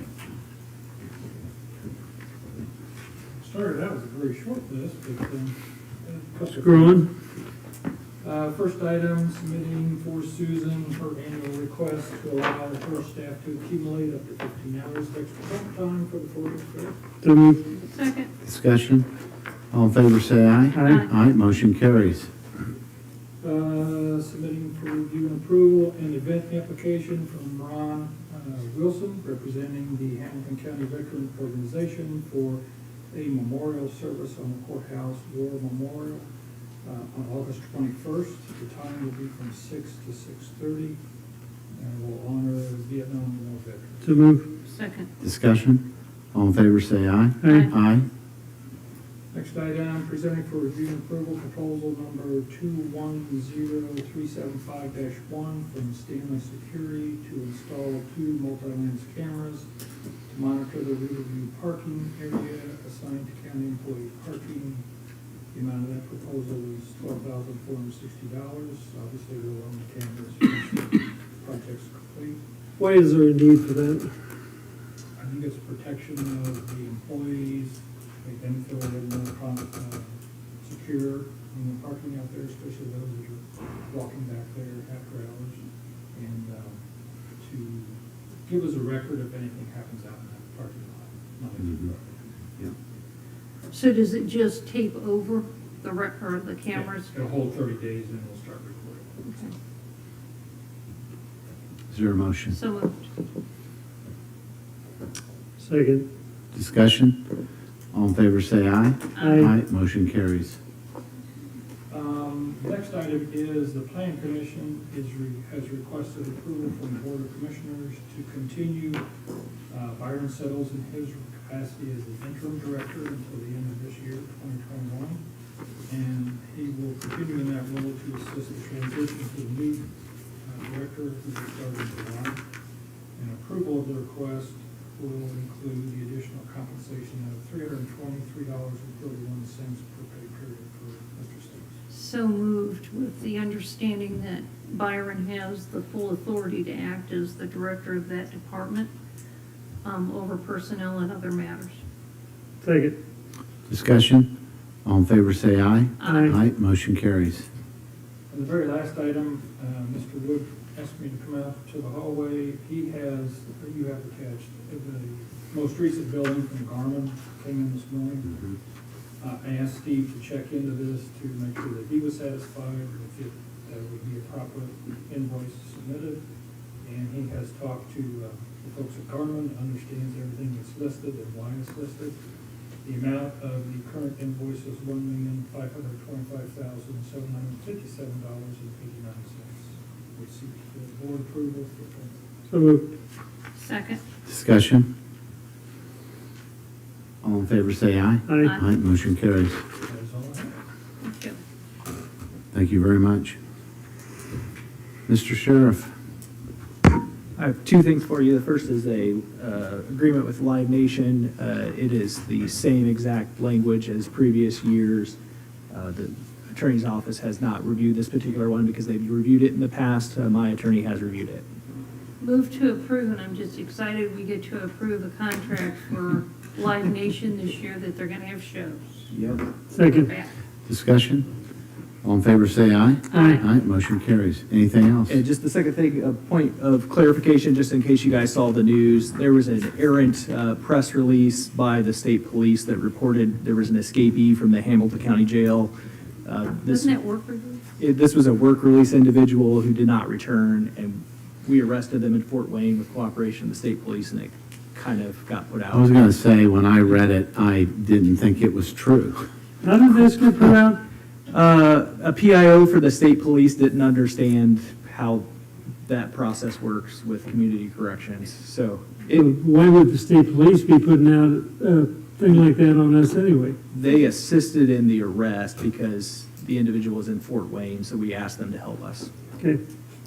Sorry, that was a very short list, but, um. uh, Screw on. Uh, first item, submitting for Susan her annual request to allow her staff to accumulate up to fifteen hours of extra comp time for the four-year period. So moved. Second. Discussion. All in favor, say aye. Aye. Aye, motion carries. Uh, submitting for review and approval an event application from Ron uh, Wilson, representing the Hamilton County Veteran Organization for a memorial service on the courthouse war memorial uh, on August twenty-first. The time will be from six to six-thirty, and will honor Vietnam War veterans. So move. Second. Discussion. All in favor, say aye. Aye. Aye. Next item, presenting for review and approval, proposal number two-one-zero-three-seven-five one from Stanley Security to install two multi-lens cameras to monitor the Riverview parking area assigned to county employee parking. The amount of that proposal is twelve thousand four hundred and sixty dollars. Obviously, we'll own the cameras once the project's complete. Why is there a need for that? I think it's protection of the employees, make them feel they're more con- uh, secure in the parking out there, especially those that are walking back there after hours. And um, to give us a record if anything happens out in that parking lot. not in the Mhm. road. Yep. So does it just tape over the rec, or the cameras? It'll hold thirty days and we'll start recording. Okay. Is there a motion? So moved. Second. Discussion. All in favor, say aye. Aye. motion carries. Um, Next item is the Plan Commission is, re- has requested approval from the Board of Commissioners to continue uh, Byron Settles in his capacity as the interim director until the end of this year, 2021. And he will continue in that role to assist the transition to the new uh, director who will start in July. And approval of the request will include the additional compensation of $323.31 per pay period for Mr. Settles. So moved with the understanding that Byron has the full authority to act as the director of that department um, over personnel and other matters. Second. Discussion. All in favor, say aye. Aye. Uh, motion carries. And the very last item, uh, Mr. Wood asked me to come out to the hallway. He has, you have attached, the most recent building from Garmin came in this morning. Uh, I asked Steve to check into this to make sure that he was satisfied, and if it uh, would be a proper invoice submitted. And he has talked to uh, the folks at Garmin, understands everything that's listed and why it's listed. The amount of the current invoice is one million, five hundred twenty-five thousand, seven hundred fifty-seven dollars and eighty-nine cents. We seek the board approval for that. So move. Second. Discussion. All in favor, say aye. Aye. motion carries. That is all I have. Thank you. Thank you very much. Mr. Sheriff, I have two things for you. The first is a uh, agreement with Live Nation. Uh, It is the same exact language as previous years. Uh, The attorney's office has not reviewed this particular one because they've reviewed it in the past. Uh, My attorney has reviewed it. Move to approve, and I'm just excited we get to approve a contract for Live Nation this year that they're gonna have shows. Second. Back. discussion. All in favor, say aye. Aye. motion carries. Anything else? And just the second thing, a point of clarification, just in case you guys saw the news, there was an errant uh, press release by the state police that reported there was an escapee from the Hamilton County Jail. Uh, this- Doesn't that work for you? it- this was a work release individual who did not return, and we arrested them in Fort Wayne with cooperation of the state police, and it kind of got put I was out. gonna say, when I read it, I didn't think it was true. How did this get put out? Uh, a PIO for the state police didn't understand how that process works with community corrections, so it, Why would the state police be putting out a thing like that on us anyway? they assisted in the arrest because the individual was in Fort Wayne, so we asked them to help us. Okay.